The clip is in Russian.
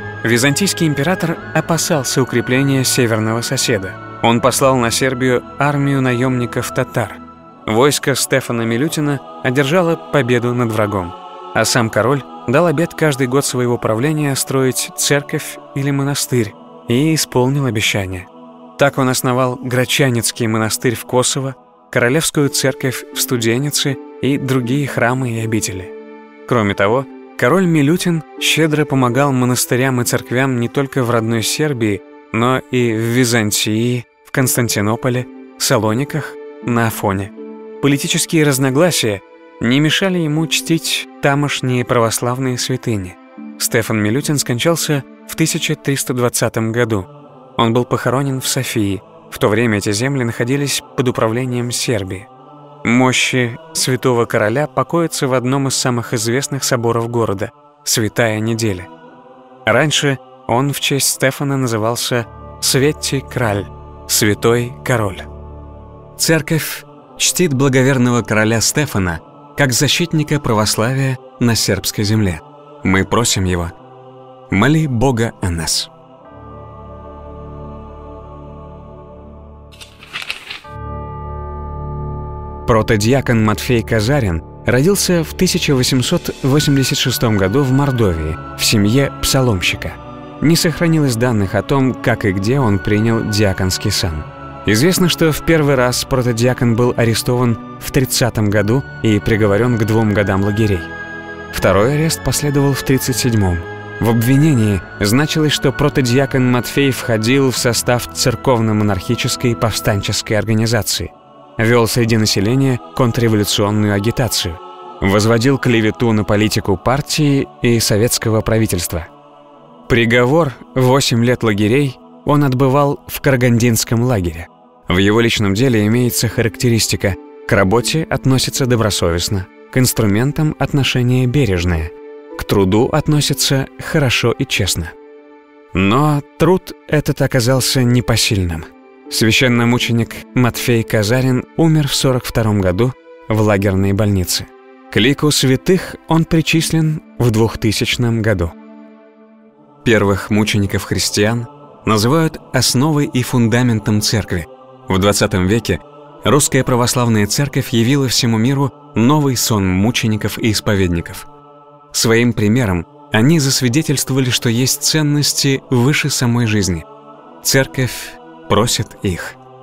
Византийский император опасался укрепления северного соседа. Он послал на Сербию армию наемников-татар. Войско Стефана Милютина одержало победу над врагом. А сам король дал обет каждый год своего правления строить церковь или монастырь и исполнил обещание. Так он основал Грачаницкий монастырь в Косово, Королевскую церковь в Студенице и другие храмы и обители. Кроме того, король Милютин щедро помогал монастырям и церквям не только в родной Сербии, но и в Византии, в Константинополе, Салониках на Афоне. Политические разногласия не мешали ему чтить тамошние православные святыни. Стефан Милютин скончался в 1320 году. Он был похоронен в Софии. В то время эти земли находились под управлением Сербии. Мощи святого короля покоятся в одном из самых известных соборов города – Святая неделя. Раньше он в честь Стефана назывался Светти Краль, Святой Король. Церковь чтит благоверного короля Стефана как защитника православия на сербской земле. Мы просим его, моли Бога о нас. Протодиакон Матфей Казарин родился в 1886 году в Мордовии в семье псаломщика. Не сохранилось данных о том, как и где он принял диаконский сан. Известно, что в первый раз протодиакон был арестован в 30 году и приговорен к двум годам лагерей. Второй арест последовал в 37-м. В обвинении значилось, что протодиакон Матфей входил в состав церковно-монархической повстанческой организации – вел среди населения контрреволюционную агитацию, возводил клевету на политику партии и советского правительства. Приговор – 8 лет лагерей он отбывал в Карагандинском лагере. В его личном деле имеется характеристика – к работе относится добросовестно, к инструментам отношение бережное, к труду относится хорошо и честно. Но труд этот оказался непосильным – Священномученик Матфей Казарин умер в 42 году в лагерной больнице. К лику святых он причислен в 2000 году. Первых мучеников христиан называют основой и фундаментом церкви. В 20 веке русская православная церковь явила всему миру новый сон мучеников и исповедников. Своим примером они засвидетельствовали, что есть ценности выше самой жизни. Церковь просит их